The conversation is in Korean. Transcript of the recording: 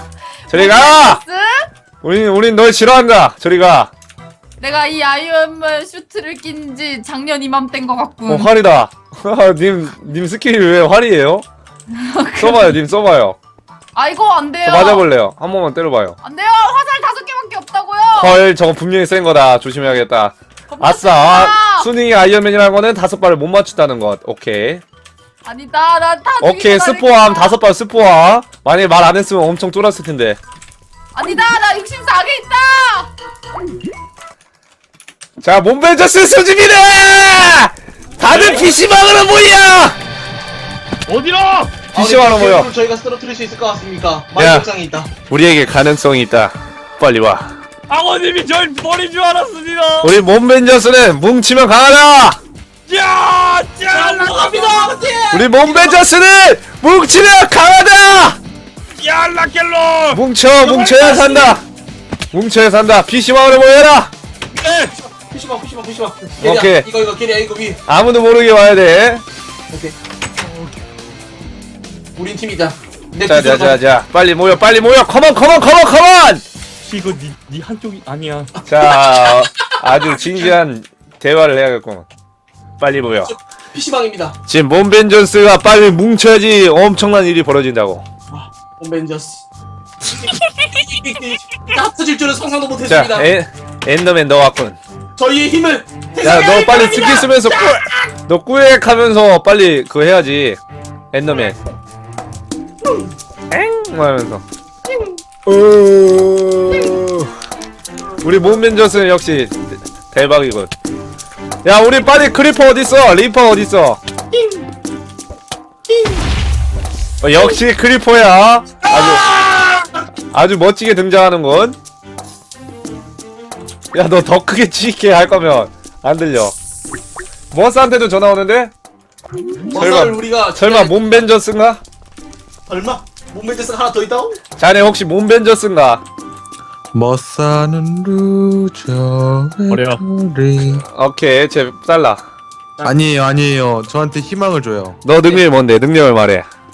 저리 가. 스? 우린 우린 널 싫어한다. 저리 가. 내가 이 아이언맨 슈트를 낀 지 작년 이맘때인 것 같군. 어 활이다. 님, 님 스킬이 왜 활이에요? 써봐요, 님 써봐요. 아 이거 안 돼요. 저 맞아볼래요. 한 번만 때려봐요. 안 돼요. 화살 다섯 개밖에 없다고요. 헐, 저거 분명히 센 거다. 조심해야겠다. 아싸. 아, 순이 아이언맨이라는 거는 다섯 발을 못 맞춘다는 것. 오케이. 아니다. 나다 오케이, 스포함 다섯 발 스포함. 만약에 말 안 했으면 엄청 쫄았을 텐데. 아니다. 나 64개 있다. 자, 몬벤져스 소집이다! 다들 PC방으로 모여! 어디로? PC방으로 모여. 을 저희가 쓰러뜨릴 수 있을 것 같습니까? 야. 만족장이 있다. 우리에게 가능성이 있다. 빨리 와. 아버님이 절 버린 줄 알았습니다. 우리 몬벤져스는 뭉치면 강하다! 야, 야, 나갑니다. 우리 몬벤져스는 뭉치면 강하다! 야, 라켈로. 뭉쳐, 뭉쳐야 산다! 뭉쳐야 산다! PC방으로 모여라! 네. 푸시마 푸시마 푸시마. 오케이. 이거 이거 게리야 이거 위. 아무도 모르게 와야 돼. 오케이. 우린 팀이다. 내 자, 자, 부서가- 자, 자. 빨리 모여, 빨리 모여! 컴온, 컴온, 컴온, 컴온! 이거 니, 니 한쪽이 아니야. 자, 아주 진지한 대화를 해야겠구만. 빨리 모여. PC방입니다. 지금 몬벤져스가 빨리 뭉쳐야지 엄청난 일이 벌어진다고. 홈벤저스. 합쳐질 줄은 상상도 자, 못했습니다. 에, 엔더맨 너 왔군. 저희의 힘을 야, 세상에 너 빨리 알립니다. 스킬 쓰면서 꾸, 너 꾸액 하면서 빨리 그거 해야지. 엔더맨. 엥? 뭐 하면서. 어... 우리 몬벤져스는 역시 대- 대박이군. 야, 우리 빨리 크리퍼 어딨어? 리퍼 어딨어? 어, 역시 크리퍼야. 아주 아주 멋지게 등장하는군. 야, 너 더 크게 치게 할 거면 안 들려. 머스한테도 전화 오는데? 머사를 설마- 우리가 설마 몬벤져스인가? 설마 몬벤저스가 하나 더 있다고? 자네 혹시 몬벤져스인가? 머싸는 루저 버려. 리 오케이, 제 잘라. 아니에요 아니에요 저한테 희망을 줘요 너 능력이 뭔데? 능력을 말해.